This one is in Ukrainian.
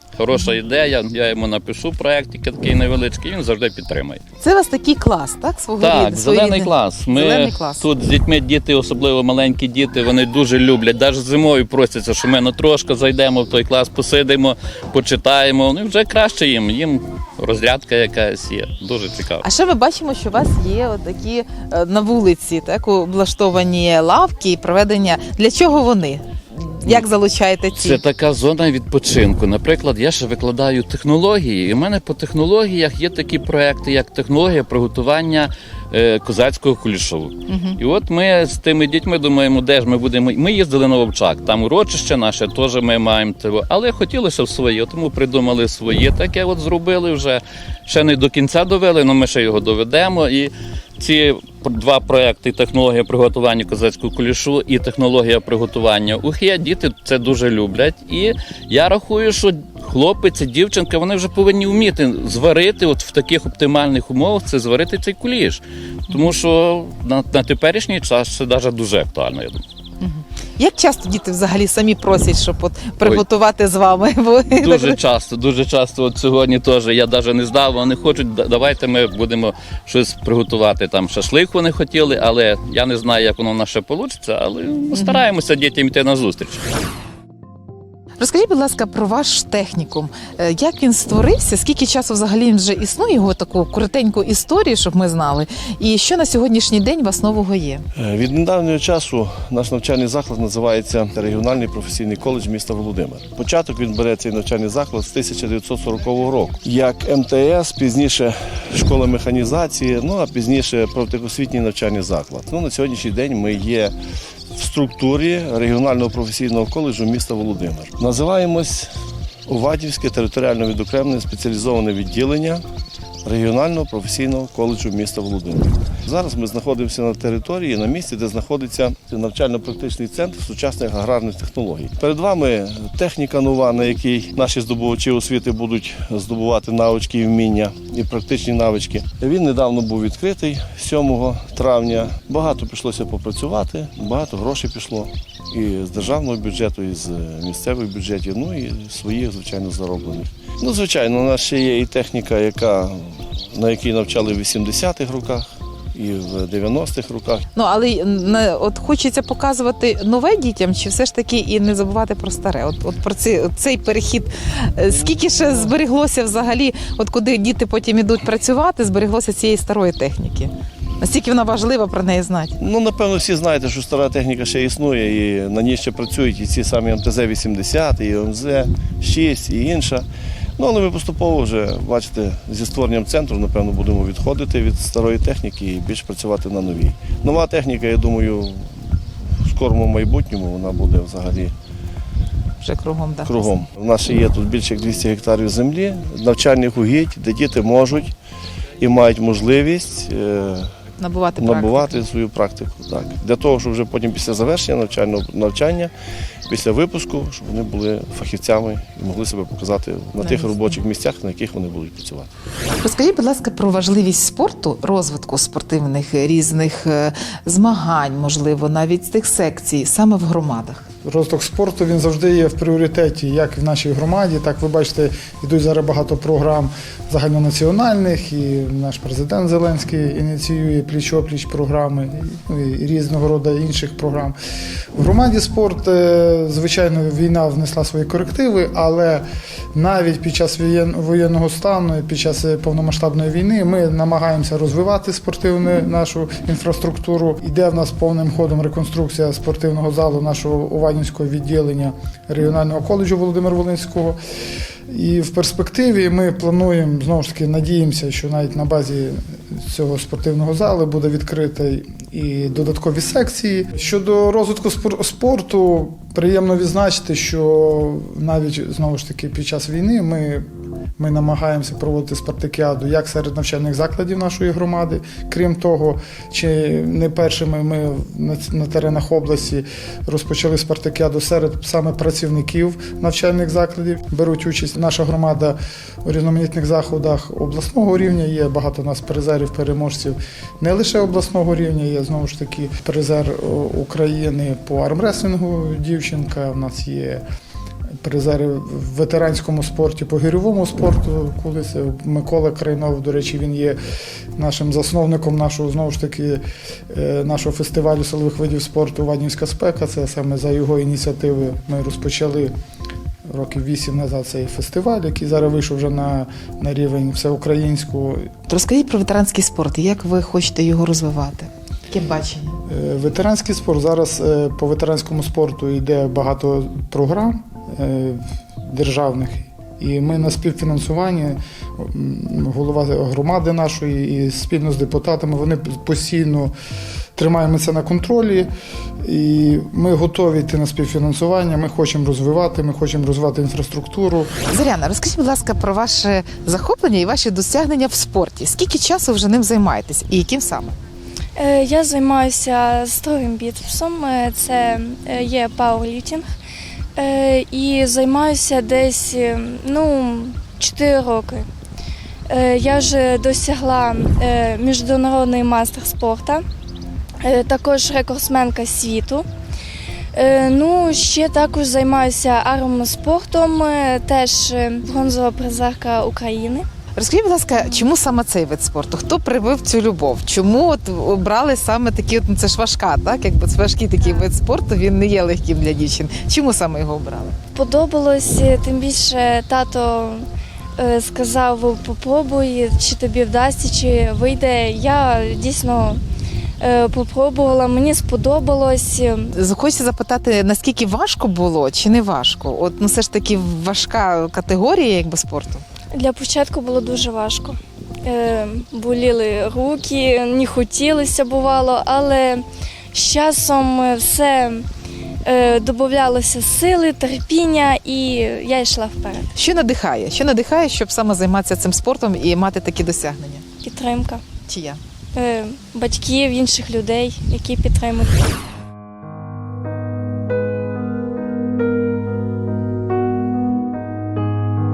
Хороша ідея, я йому напишу проект, тільки такий невеличкий, він завжди підтримає. Це у вас такий клас, так? Свого Так, зелений клас. Ми Зелений клас. тут з дітьми діти, особливо маленькі діти, вони дуже люблять. Навіть зимою просяться, що ми на трошки зайдемо в той клас, посидимо, почитаємо. Ну і вже краще їм. Їм розрядка якась є. Дуже цікаво. А ще ми бачимо, що у вас є такі е, на вулиці, так облаштовані лавки і проведення. Для чого вони? Як залучаєте ці? Це така зона відпочинку. Наприклад, я ще викладаю технології, і в мене по технологіях є такі проекти, як технологія приготування е, козацького кулішу. І от ми з тими дітьми думаємо, де ж ми будемо. Ми їздили на Вовчак, там урочище наше теж ми маємо того. Але хотілося в своє, тому придумали своє. Таке от зробили вже. Ще не до кінця довели, але ми ще його доведемо. І ці два проекти технологія приготування козацького кулішу і технологія приготування ухія Діти це дуже люблять. І я рахую, що хлопець і дівчинка вони вже повинні вміти зварити от в таких оптимальних умовах це зварити цей куліш. Тому що на, на теперішній час це навіть дуже актуально. Я думаю. Як часто діти взагалі самі просять, щоб от приготувати з вами? Дуже часто, дуже часто. От сьогодні теж я навіть не здав, вони хочуть, «Да- давайте ми будемо щось приготувати. Там шашлик вони хотіли, але я не знаю, як воно в нас ще вийде, але ми стараємося дітям йти на зустріч. Розкажіть, будь ласка, про ваш технікум. Е, Як він створився? Скільки часу взагалі вже існує? Його таку коротеньку історію, щоб ми знали. І що на сьогоднішній день вас нового є? Е, Від недавнього часу наш навчальний заклад називається Регіональний професійний коледж міста Володимир. Початок він бере цей навчальний заклад з 1940 року. Як МТС, пізніше школа механізації, ну а пізніше профтехосвітній навчальний заклад. Ну на сьогоднішній день ми є в структурі регіонального професійного коледжу міста Володимир. Називаємось Увадівське територіально відокремлене спеціалізоване відділення регіонального професійного коледжу міста Володимир. Зараз ми знаходимося на території, на місці, де знаходиться навчально-практичний центр сучасних аграрних технологій. Перед вами техніка нова, на якій наші здобувачі освіти будуть здобувати навички і вміння і практичні навички. Він недавно був відкритий 7 травня. Багато прийшлося попрацювати, багато грошей пішло і з державного бюджету, і з місцевих бюджетів, ну і своїх, звичайно, зароблених. Ну, звичайно, у нас ще є і техніка, яка, на якій навчали в 80-х роках. і в 90-х роках. Ну але не от хочеться показувати нове дітям, чи все ж таки і не забувати про старе? От, от про цей, цей перехід. е, Скільки ще збереглося взагалі, от куди діти потім ідуть працювати, збереглося цієї старої техніки? Настільки вона важлива про неї знати. Ну, напевно, всі знаєте, що стара техніка ще існує, і на ній ще працюють і ці самі МТЗ-80, і ОМЗ-6, і інша. Ну, але ми поступово вже, бачите, зі створенням центру, напевно, будемо відходити від старої техніки і більше працювати на новій. Нова техніка, я думаю, в скорому майбутньому вона буде взагалі Вже кругом да. кругом. У нас ще є тут більше як 200 гектарів землі, навчальних угідь, де діти можуть і мають можливість е, Набувати, набувати практику. свою практику. Так. Для того, щоб вже потім після завершення навчального навчання, після випуску, щоб вони були фахівцями і могли себе показати на тих місці. робочих місцях, на яких вони будуть працювати. Розкажіть, будь ласка, про важливість спорту, розвитку спортивних різних е, змагань, можливо, навіть з тих секцій, саме в громадах. Розвиток спорту він завжди є в пріоритеті, як в нашій громаді, так ви бачите, йдуть зараз багато програм загальнонаціональних, і наш президент Зеленський ініціює пліч-опліч програми ну, і різного роду інших програм. В громаді спорт, е, звичайно, війна внесла свої корективи, але навіть під час воєнного стану, і під час е, повномасштабної війни ми намагаємося розвивати спортивну нашу інфраструктуру. Іде в нас повним ходом реконструкція спортивного залу нашого Уванівського відділення регіонального коледжу Володимира Волинського. І в перспективі ми плануємо знову ж таки надіємося, що навіть на базі цього спортивного залу буде відкрита і додаткові секції. Щодо розвитку спор- спорту, приємно відзначити, що навіть знову ж таки під час війни ми, ми намагаємося проводити спартакіаду як серед навчальних закладів нашої громади. Крім того, чи не першими ми на, теренах області розпочали спартакіаду серед саме працівників навчальних закладів. Беруть участь наша громада у різноманітних заходах обласного рівня. Є багато у нас призерів, переможців не лише обласного рівня, є знову ж таки призер України по армреслінгу дівчинка. У нас є призери в ветеранському спорті по гірьовому спорту. Колись Микола Крайнов, до речі, він є нашим засновником нашого знову ж таки е, нашого фестивалю силових видів спорту Ванівська спека. Це саме за його ініціативи ми розпочали. Років вісім назад цей фестиваль, який зараз вийшов вже на, на рівень всеукраїнського. Розкажіть про ветеранський спорт, як ви хочете його розвивати? Яке бачення? Е, Ветеранський спорт зараз е, по ветеранському спорту йде багато програм е, державних. І ми на співфінансуванні, голова громади нашої і спільно з депутатами, вони постійно тримаємо це на контролі. І ми готові йти на співфінансування. Ми хочемо розвивати, ми хочемо розвивати інфраструктуру. Зоряна, розкажіть, будь ласка, про ваше захоплення і ваші досягнення в спорті. Скільки часу вже ним займаєтесь і яким саме? Е, Я займаюся строгим біцепсом, е, це е, є пауерліфтинг. Е, І займаюся десь е, ну, 4 роки. Е, Я вже досягла міжнародний мастер спорту, також рекордсменка світу. Ну, ще також займаюся армоспортом, теж бронзова призерка України. Розкажіть, будь ласка, чому саме цей вид спорту? Хто привив цю любов? Чому от обрали саме такі, от, ну, це ж важка, так? Якби це важкий такий вид спорту, він не є легким для дівчин. Чому саме його обрали? Подобалось, е, тим більше тато е, сказав, попробуй, чи тобі вдасться, чи вийде. Я дійсно е, попробувала, мені сподобалось. Хочеться запитати, наскільки важко було чи не важко? От ну все ж таки важка категорія, якби спорту. Для початку було дуже важко. Е, Боліли руки, не хотілося бувало, але з часом все е, додавалося сили, терпіння, і я йшла вперед. Що надихає? Що надихає, щоб саме займатися цим спортом і мати такі досягнення? Підтримка. Чия? е, батьків, інших людей, які підтримують.